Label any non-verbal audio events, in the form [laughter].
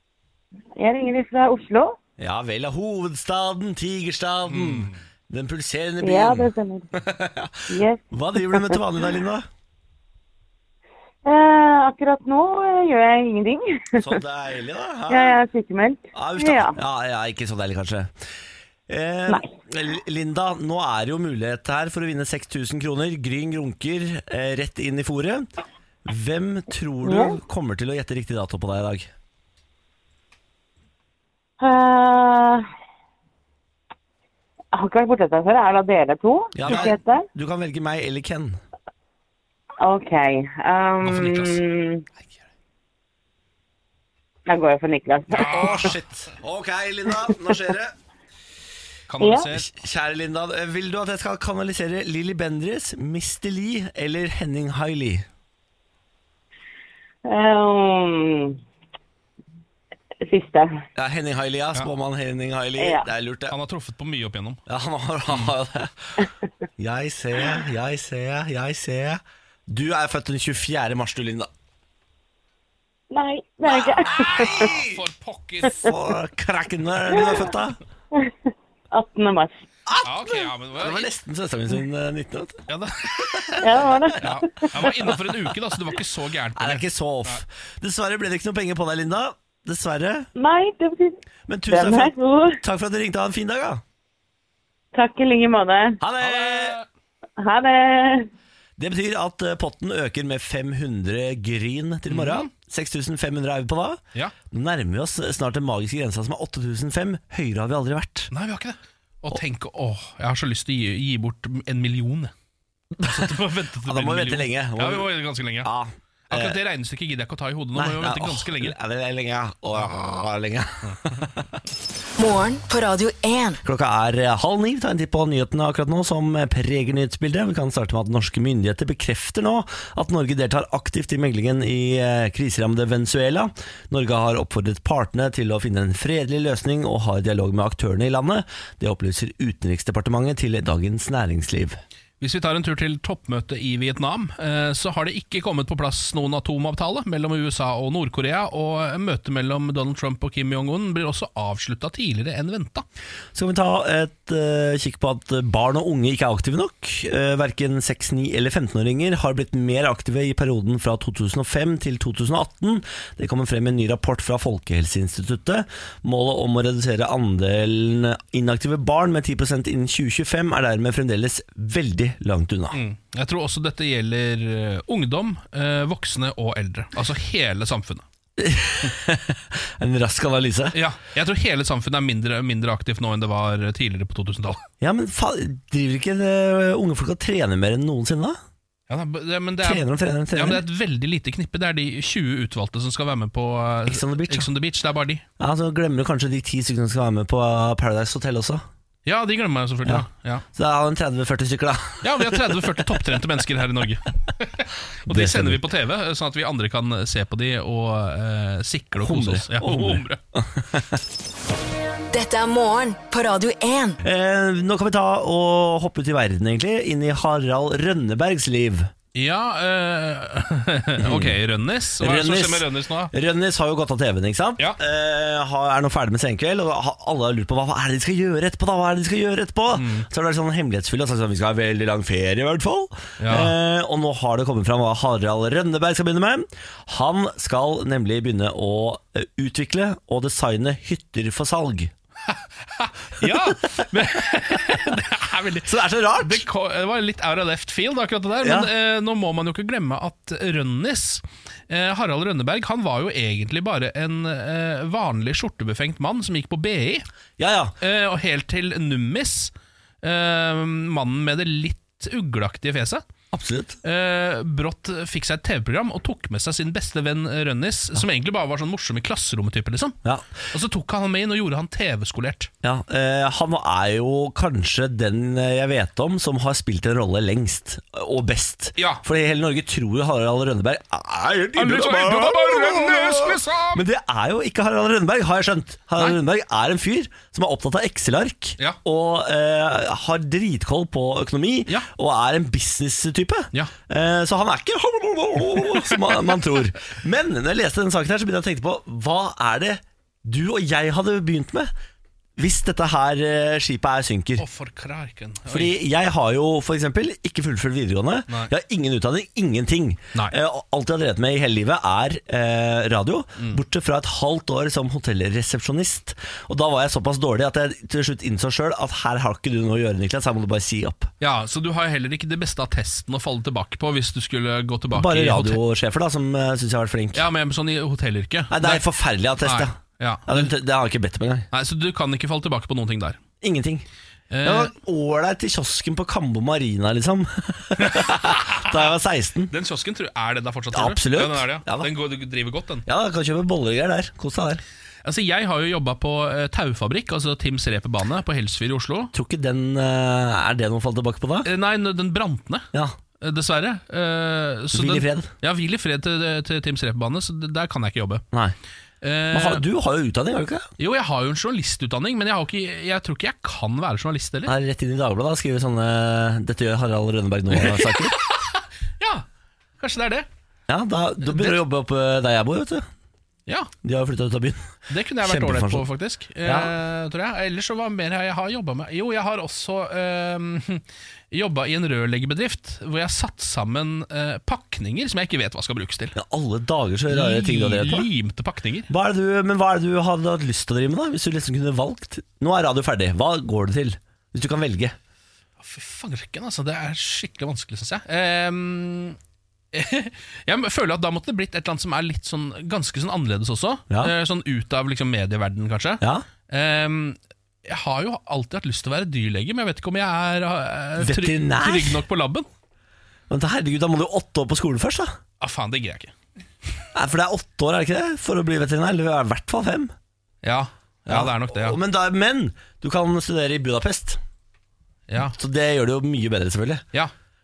Jeg ringer fra Oslo. Ja vel, av hovedstaden, tigerstaden, den pulserende byen. [laughs] Ja, det stemmer. Yes. Hva driver du med til vanlig da, Linda? [laughs] Eh, akkurat nå eh, gjør jeg ingenting. [laughs] Så deilig, da. Ja, Jeg er sykemeldt. Ja, uff da. Sånn. ja. ja, ja, ikke så deilig, kanskje. Eh, Nei. L- Linda, nå er det jo mulighet her for å vinne 6000 kroner. Gryn grunker eh, rett inn i fòret. Hvem tror Ja. du kommer til å gjette riktig dato på deg i dag? Eh, jeg har ikke vært borti dette før. Er det dere to? Ja, Skal nei. jeg hete? Du kan velge meg eller Ken. Ok. Gå for Niklas. Um, da går jeg for Niklas. Å, shit. Ok, Linda, nå skjer det. Kanaliser. Eh, Kjære Linda, eh, vil du at jeg skal kanalisere Lilly Bendriss, Mr. Lee eller Henning Hailey? Um, siste. Ja, Henning Hailey, ja. Spåmann Henning Hailey. Ja. Det er lurt, det. Han har truffet på mye opp igjennom. Ja, han har, han har det. Jeg ser, jeg ser, jeg ser. Du er født den 24. mars, du, Linda. Nei, det er jeg [laughs] ikke. For [laughs] pokker! For krakken når du er født, da. 18. mars. Ja, ok, ja, men Det var hva- nesten søsteren min sin eh, 19. vet du. ja, det- Ja, det var det. ja. Jeg var innafor en uke, da, så det var ikke så gærent. Nei, det er ikke så off. Dessverre ble det ikke noe penger på deg, Linda. Dessverre. Nei, det betyr Men tusen Den er takk for, god. takk for at du ringte. Ha en fin dag, da. Takk i like måte. Ha det! Ha det. Det betyr at eh, potten øker med 500 gryn til i morgen. 6500 er vi på da. Ja. Nå nærmer vi oss eh, snart den magiske grensa som er 8500. Høyere har vi aldri vært. Nei, vi har ikke det. Og tenk, åh, jeg har så lyst til å gi, gi bort en million. jeg. Så at du må vente til Ja, da må en vi eh, vente million. lenge. Ja, vi må vente ganske lenge. Akkurat det regnestykket gidder jeg ikke å ta i hodet nå. Må vi vente ganske lenge. Ja, det er lenge. Åh, lenge. Morgen på Radio 1. Klokka er eh, halv ni. Vi tar en titt på nyhetene akkurat nå som preger nyhetsbildet. Vi kan starte med at norske myndigheter bekrefter nå at Norge deltar aktivt i meglingen i eh, kriserammede Venezuela. Norge har oppfordret partene til å finne en fredelig løsning og ha dialog med aktørene i landet. Det opplyser Utenriksdepartementet til Dagens Næringsliv. Hvis vi tar en tur til toppmøtet i Vietnam, eh, så har det ikke kommet på plass noen atomavtale mellom USA og Nord-Korea, og møtet mellom Donald Trump og Kim Jong-un blir også avslutta tidligere enn venta. Så kan vi ta et eh, kikk på at barn og unge ikke er aktive nok. Uh, verken 6-, 9- eller 15-åringer har blitt mer aktive i perioden fra 2005 til 2018. Det kommer frem i en ny rapport fra Folkehelseinstituttet. Målet om å redusere andelen inaktive barn med 10 innen 2025 er dermed fremdeles veldig langt unna. Mm. Jeg tror også dette gjelder eh, ungdom, eh, voksne og eldre. Altså hele samfunnet. En rask analyse. Ja, jeg tror hele samfunnet er mindre, mindre aktivt nå enn det var eh, tidligere på 2000-tallet. Ja, men fa Driver ikke eh, unge folk og trener mer enn noensinne, da? [laughs] Ja, da, b- det- men det er, Trener og trener og ja, men det trener. er et veldig lite knippe. Det er de 20 utvalgte som skal være med på eh, Ex on the beach, ja. Ex on the Beach. Det er bare de. Ja, så glemmer du kanskje de ti stykkene som skal være med på Paradise Hotel også. Ja, de glemmer jeg selvfølgelig. Ja. Ja. Ja. Så da har han 30-40 stykker, da. Ja, vi har 30-40 topptrente mennesker her [laughs] i Norge. Og de Det sender stemmer. vi på TV, sånn at vi andre kan se på de og eh, sikle og kose Humre. oss. Ja, Og humre. humre. Dette er morgen på Radio 1. Eh, nå kan vi ta og hoppe ut i verden, egentlig. Inn i Harald Rønnebergs liv. Ja, eh, [laughs] ok, Rønnis. Hva er det som skjer med Rønnis [laughs] nå? Rønnis har jo gått av TV-en, ikke sant? Ja. Eh, har- er nå ferdig med Senkveld, og har- alle har lurt på hva, hva er det de skal gjøre etterpå. da? Hva er det de skal gjøre etterpå? Mm. Så har det vært sånn hemmelighetsfull og sagt sånn, vi skal ha veldig lang ferie, i hvert fall. Ja. Eh, og nå har det kommet fram hva Harald Rønneberg skal begynne med. Han skal nemlig begynne å eh, utvikle og designe hytter for salg. Ja, men, [laughs] det er veldig Så det er så rart! det, ko- det var litt out of left field, akkurat det der. Men eh, nå må man jo ikke glemme at Rønnis, eh, Harald Rønneberg, han var jo egentlig bare en eh, vanlig skjortebefengt mann som gikk på BI. Ja, ja. Eh, og helt til Nummis, eh, mannen med det litt ugleaktige fjeset, Absolutt. eh, brått fikk seg et TV-program og tok med seg sin beste venn eh, Rønnis, som egentlig bare var sånn morsom i klasserommet-type, liksom. Ja. Og så tok han han med inn og gjorde han TV-skolert. Ja, eh, Han er jo kanskje den eh, jeg vet om som har spilt en rolle lengst og best. Ja. Fordi hele Norge tror jo Harald Rønneberg er helt Han er så innbydende, bare Rønnes, liksom! Men det er jo ikke Harald Rønneberg, har jeg skjønt. Harald Nei. Rønneberg er en fyr som er opptatt av Excel-ark Ja. og eh, har dritkoll på økonomi Ja. og er en business-type. Ja. Eh, så han er ikke [laughs] som man, man tror. Men når jeg leste denne saken her, så begynte jeg å tenke på hva er det du og jeg hadde begynt med hvis dette her eh, skipet er synker. Å, for kraken. Oi. Fordi jeg har jo for eksempel ikke fullført videregående. Nei. Jeg har ingen utdanning, ingenting. Nei. Eh, og alt jeg har drevet med i hele livet, er eh, radio. Mm. Bortsett fra et halvt år som hotellresepsjonist. Og da var jeg såpass dårlig at jeg til slutt innså sjøl at her har ikke du noe å gjøre, Niklas. Her må du bare si opp. Ja, Så du har heller ikke det beste attesten å falle tilbake på hvis du skulle gå tilbake Bare i hotell- radiosjefer, da, som eh, syns jeg har vært flink. Ja, men sånn i hotellyrket. Nei, det er forferdelig attest, Nei, ja. ja. Ja, den, det har jeg ikke bedt om engang. Nei, Så du kan ikke falle tilbake på noen ting der. Ingenting. Eh, Jeg var ålreit i kiosken på Kambo Marina, liksom. [laughs] da jeg var 16. Den kiosken tror, er det der fortsatt? Ja, tror du? absolutt. Ja, den, er det, ja. Ja da. den går, driver godt, den. Ja, da, kan kjøpe boller og greier der. Kos deg der. Altså, jeg har jo jobba på eh, taufabrikk, altså Tims reperbane på Helsfyr i Oslo. Tror ikke den eh, Er det noe å falle tilbake på da? Eh, Nei, n- den brant ned, Ja. eh, dessverre. Eh, så Hvil i den- fred. Ja, hvil i fred til, til Tims reperbane, så d- der kan jeg ikke jobbe. Nei. Eh, Men har, du har jo utdanning, har du ikke det? Jo, jeg har jo en journalistutdanning, men jeg, har ikke, jeg tror ikke jeg kan være journalist heller. Nei, rett inn i Dagbladet og skrive sånne 'Dette gjør Harald Rønneberg nå'-saker. Ja, kanskje det er det. Ja, da, da begynner du å jobbe oppe der jeg bor, vet du. Ja, De har jo flytta ut av byen. [laughs] Det kunne jeg vært ålreit på, Kjempeforskjell. faktisk. Ja. Eh, tror jeg. Ellers så hva mer har jeg har jobba med? Jo, jeg har også eh, [laughs] jobba i en rørleggerbedrift hvor jeg satt sammen eh, pakninger som jeg ikke vet hva skal brukes til. Ja, alle dager så rare ting du har drevet på. Limte pakninger. Hva er det du, men hva er det du hadde hatt lyst til å drive med da, hvis du liksom kunne valgt? Nå er radio ferdig, hva går det til? Hvis du kan velge. Fy fanken, altså. Det er skikkelig vanskelig, syns jeg. Ehm, [laughs] jeg føler at da måtte det blitt et eller annet som er litt sånn ganske sånn annerledes også. Ja. Eh, sånn ut av liksom medieverdenen, kanskje. Ja, Ehm, jeg har jo alltid hatt lyst til å være dyrlege, men jeg vet ikke om jeg er eh, trygg, Veterinær? trygg nok på labben. men herregud, da må du jo åtte år på skolen først da. Ah, faen, det greier jeg ikke. Nei, for det er åtte år, er det ikke det? For å bli veterinær, eller i hvert fall fem. Ja, Ja, det er nok det, ja. Og- Men, da, men du kan studere i Budapest, Ja, så det gjør det jo mye bedre, selvfølgelig. ja.